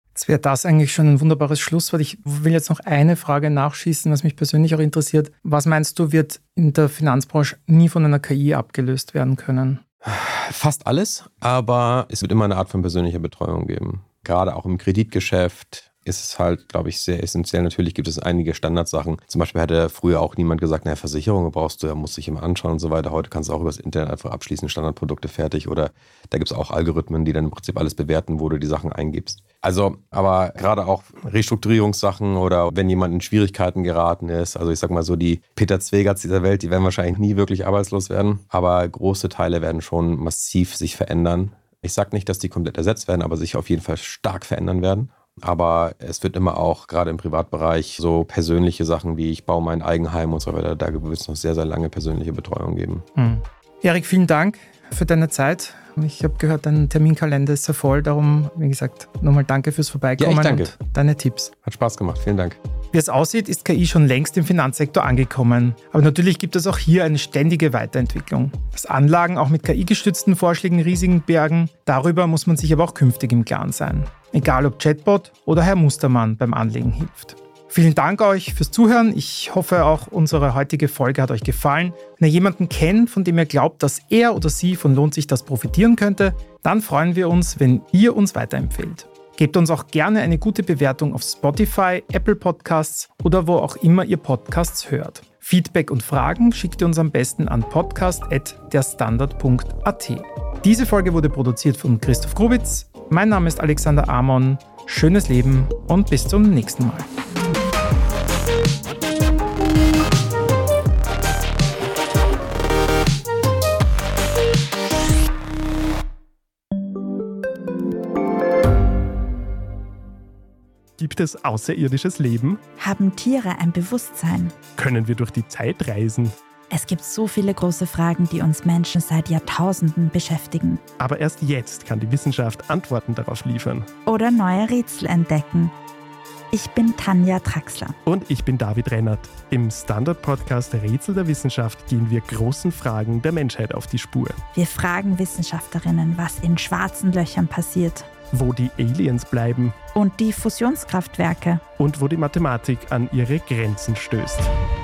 Jetzt wäre das eigentlich schon ein wunderbares Schlusswort. Ich will jetzt noch eine Frage nachschießen, was mich persönlich auch interessiert. Was meinst du, wird in der Finanzbranche nie von einer KI abgelöst werden können? Fast alles, aber es wird immer eine Art von persönlicher Betreuung geben. Gerade auch im Kreditgeschäft, ist es halt, glaube ich, sehr essentiell. Natürlich gibt es einige Standardsachen. Zum Beispiel hätte früher auch niemand gesagt, naja, Versicherungen brauchst du, ja, musst dich immer anschauen und so weiter. Heute kannst du auch über das Internet einfach abschließen, Standardprodukte fertig. Oder da gibt es auch Algorithmen, die dann im Prinzip alles bewerten, wo du die Sachen eingibst. Also, aber gerade auch Restrukturierungssachen oder wenn jemand in Schwierigkeiten geraten ist, also ich sag mal so, die Peter Zwegerts dieser Welt, die werden wahrscheinlich nie wirklich arbeitslos werden. Aber große Teile werden schon massiv sich verändern Ich sage nicht, dass die komplett ersetzt werden, aber sich auf jeden Fall stark verändern werden. Aber es wird immer auch, gerade im Privatbereich, so persönliche Sachen wie ich baue mein Eigenheim und so weiter, da wird es noch sehr, sehr lange persönliche Betreuung geben. Mhm. Erik, vielen Dank für deine Zeit. Ich habe gehört, dein Terminkalender ist sehr voll. Darum, wie gesagt, nochmal danke fürs Vorbeikommen ja, danke. und deine Tipps. Hat Spaß gemacht. Vielen Dank. Wie es aussieht, ist KI schon längst im Finanzsektor angekommen. Aber natürlich gibt es auch hier eine ständige Weiterentwicklung. Dass Anlagen auch mit KI-gestützten Vorschlägen Risiken bergen, darüber muss man sich aber auch künftig im Klaren sein. Egal ob Chatbot oder Herr Mustermann beim Anlegen hilft. Vielen Dank euch fürs Zuhören. Ich hoffe, auch unsere heutige Folge hat euch gefallen. Wenn ihr jemanden kennt, von dem ihr glaubt, dass er oder sie von Lohnt sich das profitieren könnte, dann freuen wir uns, wenn ihr uns weiterempfehlt. Gebt uns auch gerne eine gute Bewertung auf Spotify, Apple Podcasts oder wo auch immer ihr Podcasts hört. Feedback und Fragen schickt ihr uns am besten an podcast.derstandard.at. Diese Folge wurde produziert von Christoph Grubitz. Mein Name ist Alexander Amon. Schönes Leben und bis zum nächsten Mal. Gibt es außerirdisches Leben? Haben Tiere ein Bewusstsein? Können wir durch die Zeit reisen? Es gibt so viele große Fragen, die uns Menschen seit Jahrtausenden beschäftigen. Aber erst jetzt kann die Wissenschaft Antworten darauf liefern. Oder neue Rätsel entdecken. Ich bin Tanja Traxler. Und ich bin David Rennert. Im Standard-Podcast Rätsel der Wissenschaft gehen wir großen Fragen der Menschheit auf die Spur. Wir fragen Wissenschaftlerinnen, was in schwarzen Löchern passiert wo die Aliens bleiben und die Fusionskraftwerke und wo die Mathematik an ihre Grenzen stößt.